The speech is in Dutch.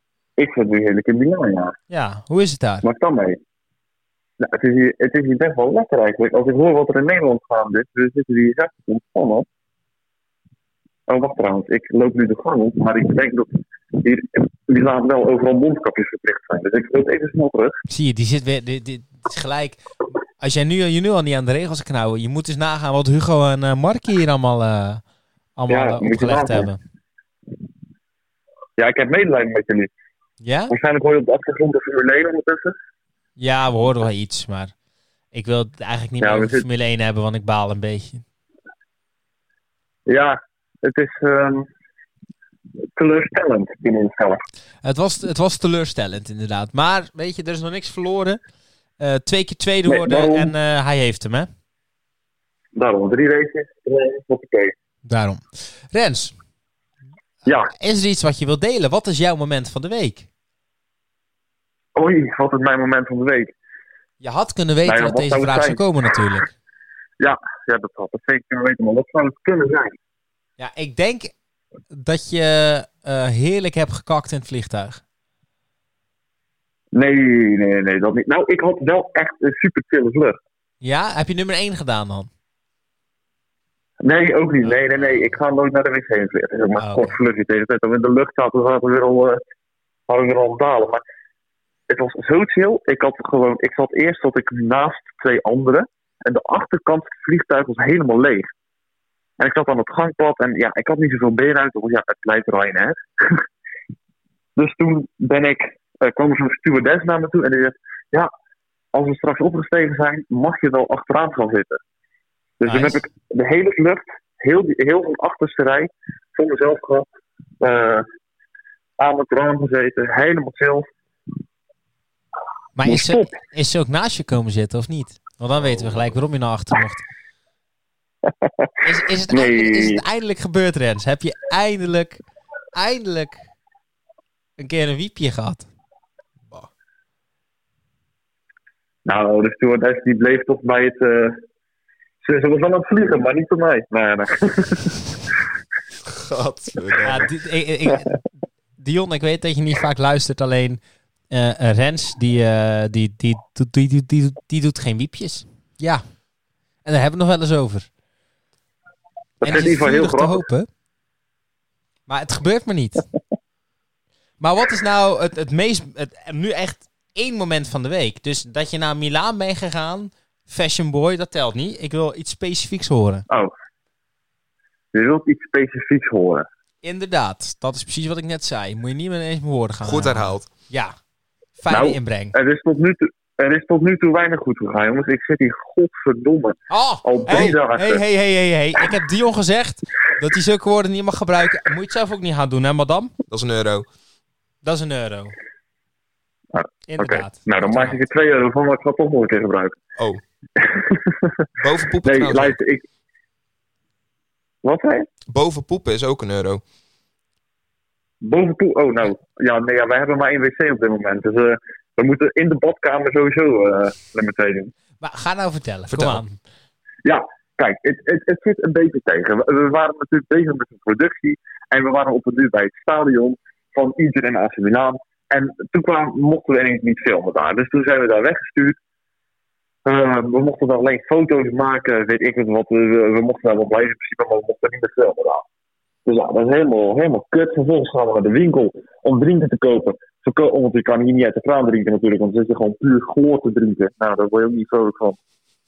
Ik zit nu heerlijk in Milaan, ja. Ja, hoe is het daar? Maar kan mee. Nou, het is, hier, het is hier best wel lekker eigenlijk. Als ik hoor wat er in Nederland gaande is, we zitten hier echt ontspannen. Oh, wacht trouwens. Ik loop nu de gang op, maar ik denk dat hier in Milaan wel overal mondkapjes verplicht zijn. Dus ik loop even snel terug. Zie je, die zit weer. Dit, dit, dit is gelijk. Als jij nu, je nu al niet aan de regels knauwen, je moet dus nagaan wat Hugo en eh Markie hier allemaal, eh, allemaal Ja, eh, moet je opgelegd nagaan. hebben. Ja, ik heb medelijden met jullie. Ja? Waarschijnlijk hoor je op de achtergrond de Formule 1 ondertussen. Ja, we horen wel iets, maar ik wil het eigenlijk niet Ja, meer we over zitten- Formule 1 hebben, want ik baal een beetje. Ja, het is ehm, teleurstellend in onszelf. Het was, het was teleurstellend, inderdaad. Maar weet je, er is nog niks verloren. Eh, twee keer tweede Nee, worden daarom. en eh, hij heeft hem, hè? Daarom drie races, eh, hoppakee. Daarom. Rens, Ja, is er iets wat je wilt delen? Wat is jouw moment van de week? oei, wat is mijn moment van de week. Je had kunnen weten Nou ja, dat wat deze zou het vraag zou zijn? komen natuurlijk. Ja, dat had ik zeker kunnen weten, maar wat zou het kunnen zijn? Ja, ik denk dat je eh, heerlijk hebt gekakt in het vliegtuig. Nee, nee, nee, dat niet. Nou, ik had wel echt een super chille vlucht. Ja, heb je nummer 1 gedaan dan? Nee, ook niet. Nee, nee, nee. Ik ga nooit naar de wc in vliegen. Maar Ah, ah, oké. kort vluchtje tegen de tijd. Toen we in de lucht zaten, zaten we weer al, eh, waren we weer al aan het dalen. Maar het was zo chill. Ik had gewoon, ik zat eerst zat ik naast twee anderen. En de achterkant van het vliegtuig was helemaal leeg. En ik zat aan het gangpad en ja, ik had niet zoveel benen uit. want Ja, het blijft Ryanair. dus toen ben ik, eh, kwam er zo'n stewardess naar me toe en die zegt... Ja, als we straks opgestegen zijn, mag je wel achteraan gaan zitten. Dus toen Nice. heb ik de hele vlucht, heel, die, heel van de achterste rij, voor mezelf gehad. eh, aan het raam gezeten, helemaal chill. Maar Maar is ze, stop. is ze ook naast je komen zitten of niet? Want dan weten we gelijk waarom je naar achter mocht. Is, is, het, Nee. eindelijk, is het eindelijk gebeurd, Rens? Heb je eindelijk, eindelijk een keer een wiepje gehad? Nou, de stewardess die bleef toch bij het... eh, ze, ze was wel aan het vliegen, maar eh, niet voor mij. Nee, nee. Gadverdamme. Ja, di- ik- ik- Dion, ik weet dat je niet vaak luistert, alleen eh, eh, Rens, die, eh, die, die, doet- die, die, die, doet- die doet geen wiepjes. Ja, en daar hebben we het nog wel eens over. en Dat is in het ieder geval heel vurig te grappig. hopen. Maar het gebeurt me niet. maar wat is nou het, het meest, het, nu echt één moment van de week? Dus dat je naar Milaan bent gegaan, Fashion Boy, dat telt niet. Ik wil iets specifieks horen. Oh. Je wilt iets specifieks horen. Inderdaad, dat is precies wat ik net zei. Moet je niet meer eens mijn woorden gaan Goed herhalen. herhaald. Ja, fijne Nou. inbreng. Er is, tot nu toe, er is tot nu toe weinig goed gegaan, jongens. Ik zit hier godverdomme. Oh, Al hey, drie dagen. hey, hey, hey, hey, hey. Ik heb Dion gezegd dat hij zulke woorden niet mag gebruiken. Moet je het zelf ook niet gaan doen, hè, madam? Dat is een euro. Dat is een euro. Ah, Oké, Inderdaad. nou dan maak ik er 2 euro van, maar ik ga het toch nog een keer gebruiken. Oh. Boven poepen, Nee, trouwens ook. luister, ik... Wat zei je? Boven poepen is ook een euro. Bovenpoel... Oh, nou. Ja, nee, ja, wij hebben maar één wc op dit moment. Dus eh, we moeten in de badkamer sowieso eh nummer 2 doen. Maar ga nou vertellen. Vertel. Kom aan. Kijk, het, het, het zit een beetje tegen. We, we waren natuurlijk bezig met een productie. En we waren op een duur bij het stadion van Inter en AC Milaan. En toen kwam, mochten we ineens niet filmen daar. Dus toen zijn we daar weggestuurd. Eh, we mochten daar alleen foto's maken, weet ik het wat. We, we mochten daar wel blijven in principe, maar we mochten niet meer filmen daar. Dus ja, dat is helemaal, helemaal kut. Vervolgens gaan we naar de winkel om drinken te kopen. Verko- oh, want je kan hier niet uit de kraan drinken natuurlijk, want dan zit je gewoon puur chloor te drinken. Nou, daar word je ook niet vrolijk van.